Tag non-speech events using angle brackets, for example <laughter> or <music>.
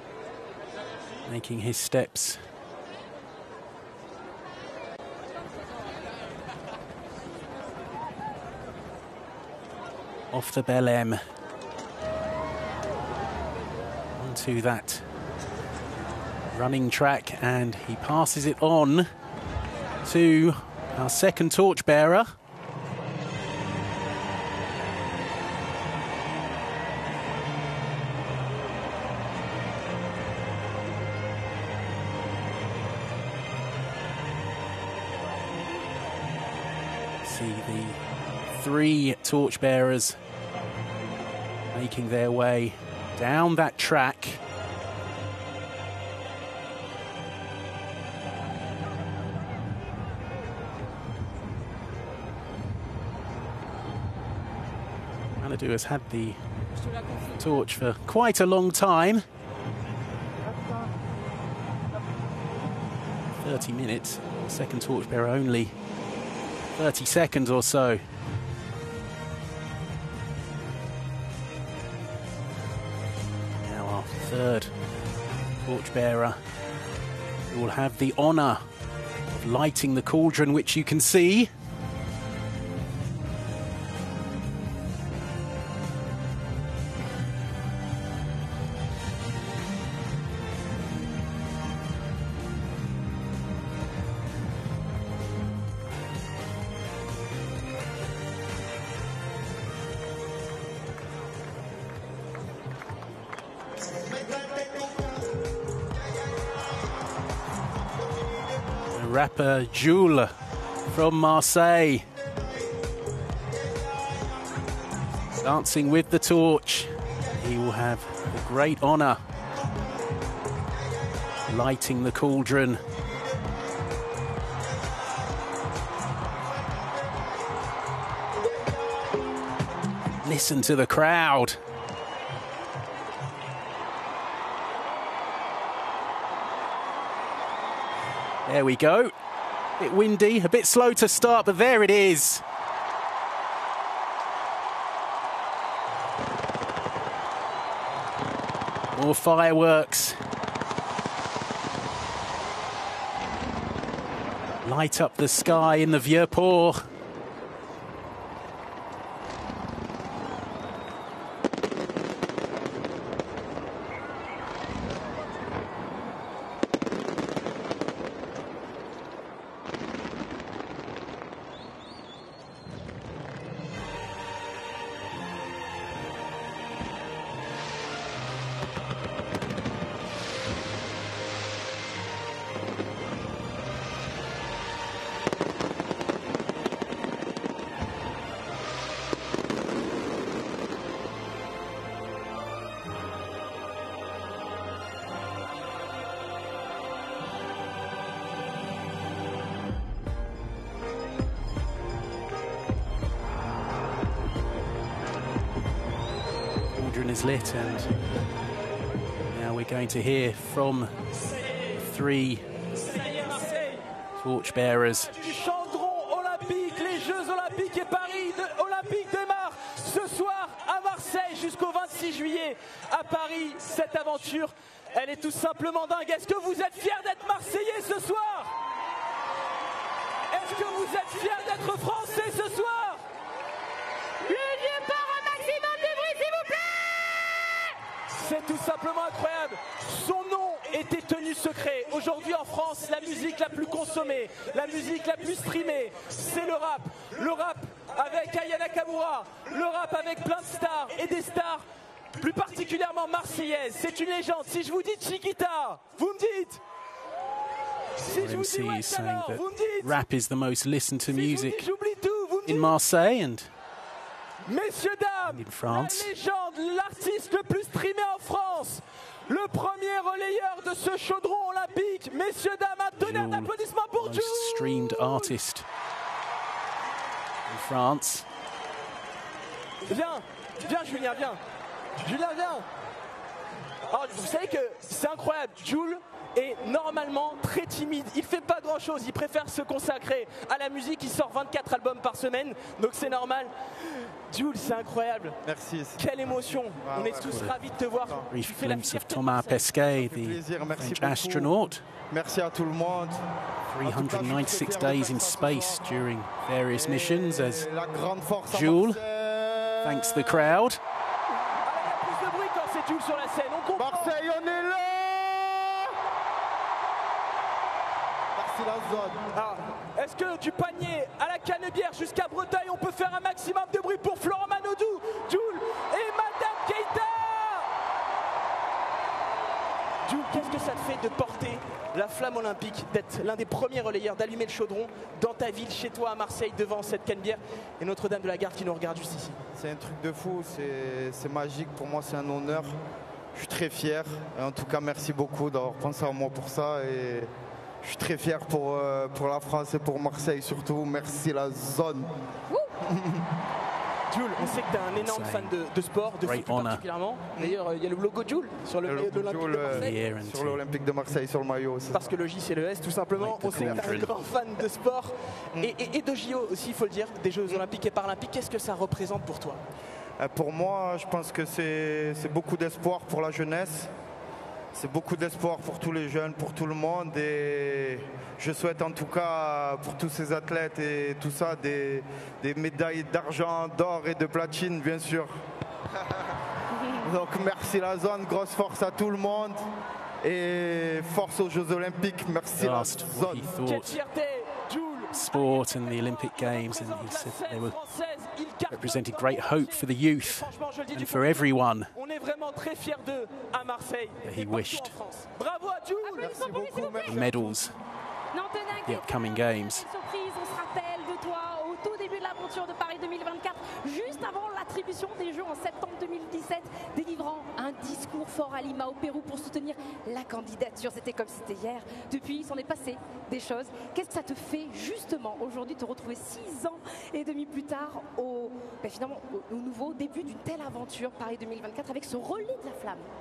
making his steps. Off the Belém. Onto that running track, and he passes it on to our second torchbearer. Three torchbearers making their way down that track. Manaudou has had the torch for quite a long time. 30 minutes, second torchbearer only 30 seconds or so. Torchbearer who will have the honour of lighting the cauldron, which you can see. Rapper Jul from Marseille. Dancing with the torch. He will have the great honour lighting the cauldron. Listen to the crowd. There we go. A Bit windy, a bit slow to start, but there it is. More fireworks. Light up the sky in the Vieux Port. Is lit, and now we're going to hear from three torchbearers. Olympique, les Jeux olympiques et Paris de- olympiques démarrent ce soir à Marseille jusqu'au 27 26 juillet à Paris. Cette aventure, elle est tout simplement dingue. Est-ce que vous êtes fiers d'être Marseillais ce soir? Est-ce que vous êtes fiers d'être Français ce soir? Simplement incroyable. Son nom était tenu secret. Aujourd'hui en France, la musique la plus consommée, la musique la plus streamée, c'est le rap. Le rap avec Aya Nakamura, le rap avec plein de stars et des stars plus particulièrement marseillaises. C'est une légende. Si je vous dis Chiquita, vous me dites Si is saying that rap is the most listened to music in Marseille and Messieurs, dames, la légende, l'artiste le plus streamé en France, le premier relayeur de ce chaudron olympique. Messieurs, dames, un tonnerre d'applaudissements pour most Jules. streamed artist in France. Viens, viens Julien, viens. Julien, viens. Alors, vous savez que c'est incroyable, Jules est normalement très timide. Il fait pas grand chose, il préfère se consacrer à la musique. Il sort 24 albums par semaine, donc c'est normal. Jules, c'est incroyable. Merci. Quelle émotion. Ah On est tous ravis de te voir. Glimpse of Thomas. Pesquet, the French astronaut. Merci à tout le monde. 396 days in space during various missions as Jules, thanks the crowd. Ah, il y a plus de bruit quand c'est Jules sur la scène. On comprend. Marseille, on est là Merci la zone. Ah, Est-ce que du panier à la canebière jusqu'à Bretagne, on peut faire un maximum de bruit pour Florent Manodou, Jules et Madame Keita Jules, qu'est-ce que ça te fait de porter la flamme olympique, d'être l'un des premiers relayeurs, d'allumer le chaudron dans ta ville, chez toi à Marseille, devant cette canebière et Notre-Dame de la Garde qui nous regarde juste ici? C'est un truc de fou, c'est c'est magique. Pour moi, c'est un honneur. Je suis très fier. Et en tout cas, merci beaucoup d'avoir pensé à moi pour ça. Et je suis très fier pour, euh, pour la France et pour Marseille surtout. Merci la zone. <laughs> Jules, on sait que tu es un énorme fan de, de sport, de great foot plus honor. particulièrement. D'ailleurs, il y a le logo Jules sur le Le maillot de logo l'Olympique Jules, de euh, Marseille. Here and Sur l'Olympique de Marseille, sur le maillot. c'est Parce ça. que le J c'est le S tout simplement. Like the On sait que t'es un grand fan de sport Mm. et, et- et de JO aussi, il faut le dire, des Jeux Olympiques et Paralympiques. Qu'est-ce que ça représente pour toi? Euh, Pour moi, je pense que c'est c'est beaucoup d'espoir pour la jeunesse. C'est beaucoup d'espoir pour tous les jeunes, pour tout le monde. Et je souhaite en tout cas pour tous ces athlètes et tout ça des, des médailles d'argent, d'or et de platine, bien sûr. <laughs> Donc merci la zone, grosse force à tout le monde. Et force aux Jeux Olympiques, merci la zone. he Quelle thought fierté, Jules sport and the Olympic Games, and he said they were represented great hope for the youth and for everyone. On est vraiment très fiers d'eux à Marseille. That he wished. en France. Bravo à Jul. Merci beaucoup. The medals. Non, te upcoming games. Tout début de l'aventure de Paris 2024, juste avant l'attribution des Jeux en septembre 2017, délivrant un discours fort à Lima au Pérou pour soutenir la candidature. C'était comme c'était hier. Depuis, il s'en est passé des choses. Qu'est-ce que ça te fait justement aujourd'hui te retrouver six ans et demi plus tard au, ben, au, au nouveau début d'une telle aventure Paris 2024 avec ce relais de la flamme?